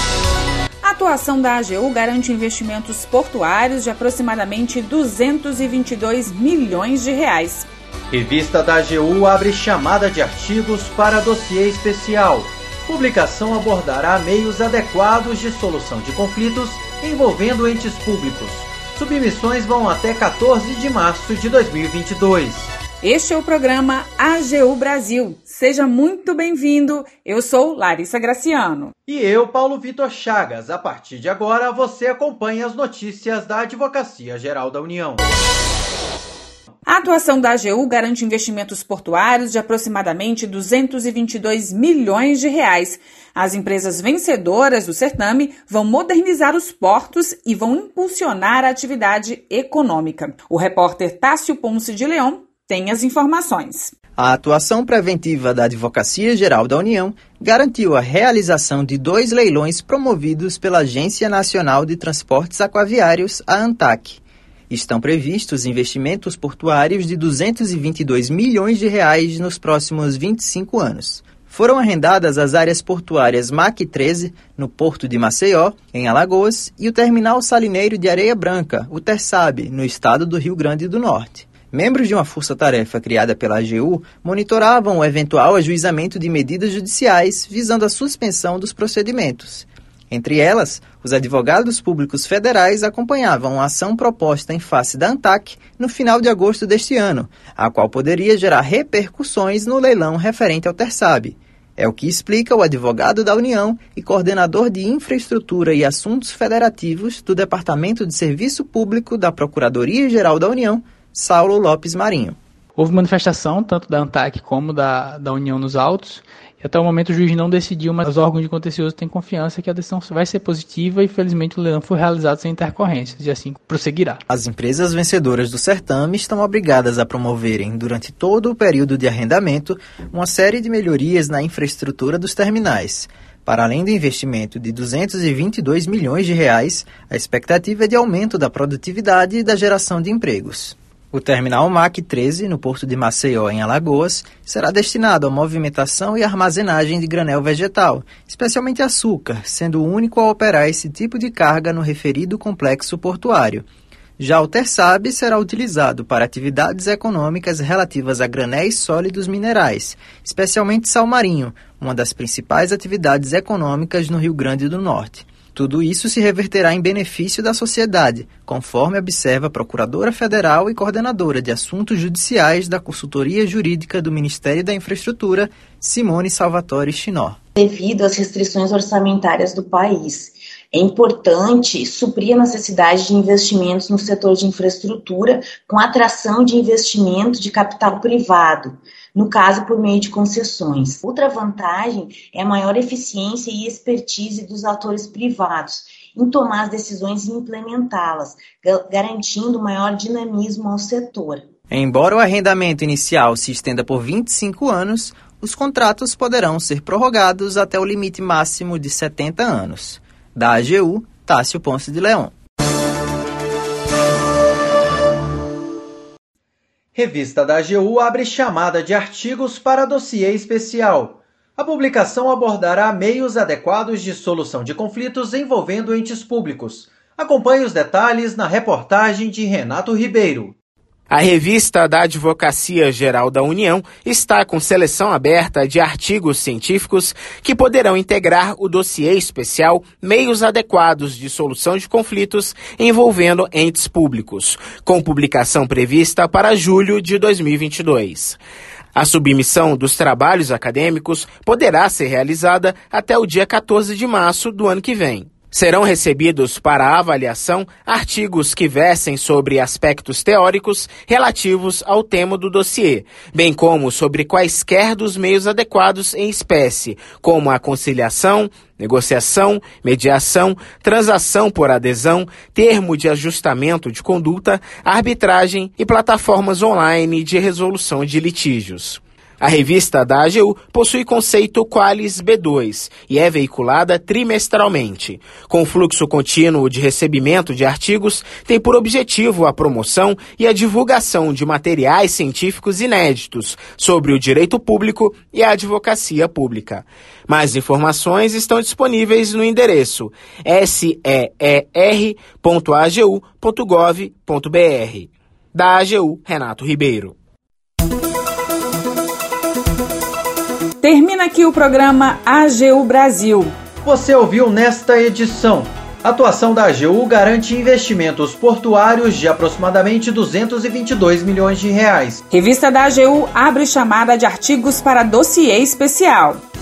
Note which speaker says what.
Speaker 1: A atuação da AGU garante investimentos portuários de aproximadamente 222 milhões de reais.
Speaker 2: Revista da AGU abre chamada de artigos para dossiê especial. Publicação abordará meios adequados de solução de conflitos envolvendo entes públicos. Submissões vão até 14 de março de 2022.
Speaker 1: Este é o programa AGU Brasil. Seja muito bem-vindo. Eu sou Larissa Graciano.
Speaker 2: E eu, Paulo Vitor Chagas. A partir de agora, você acompanha as notícias da Advocacia Geral da União.
Speaker 1: A atuação da AGU garante investimentos portuários de aproximadamente 222 milhões de reais. As empresas vencedoras do certame vão modernizar os portos e vão impulsionar a atividade econômica. O repórter Tássio Ponce de Leão tem as informações.
Speaker 3: A atuação preventiva da Advocacia Geral da União garantiu a realização de dois leilões promovidos pela Agência Nacional de Transportes Aquaviários, a ANTAC. Estão previstos investimentos portuários de 222 milhões de reais nos próximos 25 anos. Foram arrendadas as áreas portuárias MAC 13, no Porto de Maceió, em Alagoas, e o Terminal Salineiro de Areia Branca, o TERSAB, no estado do Rio Grande do Norte. Membros de uma força-tarefa criada pela AGU monitoravam o eventual ajuizamento de medidas judiciais visando a suspensão dos procedimentos. Entre elas, os advogados públicos federais acompanhavam a ação proposta em face da ANTAC no final de agosto deste ano, a qual poderia gerar repercussões no leilão referente ao Tersab. É o que explica o advogado da União e coordenador de Infraestrutura e Assuntos Federativos do Departamento de Serviço Público da Procuradoria-Geral da União, Saulo Lopes Marinho.
Speaker 4: Houve manifestação tanto da ANTAC como da, da União nos autos, e até o momento o juiz não decidiu, mas os órgãos de contencioso têm confiança que a decisão vai ser positiva e felizmente o leilão foi realizado sem intercorrências e assim prosseguirá.
Speaker 3: As empresas vencedoras do certame estão obrigadas a promoverem, durante todo o período de arrendamento, uma série de melhorias na infraestrutura dos terminais. Para além do investimento de 222 milhões de reais, a expectativa é de aumento da produtividade e da geração de empregos. O terminal MAC 13, no porto de Maceió, em Alagoas, será destinado à movimentação e armazenagem de granel vegetal, especialmente açúcar, sendo o único a operar esse tipo de carga no referido complexo portuário. Já o Tersab será utilizado para atividades econômicas relativas a granéis sólidos minerais, especialmente sal marinho, uma das principais atividades econômicas no Rio Grande do Norte. Tudo isso se reverterá em benefício da sociedade, conforme observa a Procuradora Federal e Coordenadora de Assuntos Judiciais da Consultoria Jurídica do Ministério da Infraestrutura, Simone Salvatore Chinó.
Speaker 5: Devido às restrições orçamentárias do país, é importante suprir a necessidade de investimentos no setor de infraestrutura com atração de investimento de capital privado, no caso por meio de concessões. Outra vantagem é a maior eficiência e expertise dos atores privados em tomar as decisões e implementá-las, garantindo maior dinamismo ao setor.
Speaker 3: Embora o arrendamento inicial se estenda por 25 anos, os contratos poderão ser prorrogados até o limite máximo de 70 anos. Da AGU, Tássio Ponce de Leão.
Speaker 2: Revista da AGU abre chamada de artigos para dossiê especial. A publicação abordará meios adequados de solução de conflitos envolvendo entes públicos. Acompanhe os detalhes na reportagem de Renato Ribeiro.
Speaker 6: A revista da Advocacia Geral da União está com seleção aberta de artigos científicos que poderão integrar o dossiê especial Meios Adequados de Solução de Conflitos envolvendo entes públicos, com publicação prevista para julho de 2022. A submissão dos trabalhos acadêmicos poderá ser realizada até o dia 14 de março do ano que vem. Serão recebidos para avaliação artigos que versem sobre aspectos teóricos relativos ao tema do dossiê, bem como sobre quaisquer dos meios adequados em espécie, como a conciliação, negociação, mediação, transação por adesão, termo de ajustamento de conduta, arbitragem e plataformas online de resolução de litígios. A revista da AGU possui conceito Qualis B2 e é veiculada trimestralmente. Com fluxo contínuo de recebimento de artigos, tem por objetivo a promoção e a divulgação de materiais científicos inéditos sobre o direito público e a advocacia pública. Mais informações estão disponíveis no endereço seer.agu.gov.br. Da AGU, Renato Ribeiro.
Speaker 1: Termina aqui o programa AGU Brasil.
Speaker 2: Você ouviu nesta edição. A atuação da AGU garante investimentos portuários de aproximadamente 222 milhões de reais.
Speaker 1: Revista da AGU abre chamada de artigos para dossiê especial.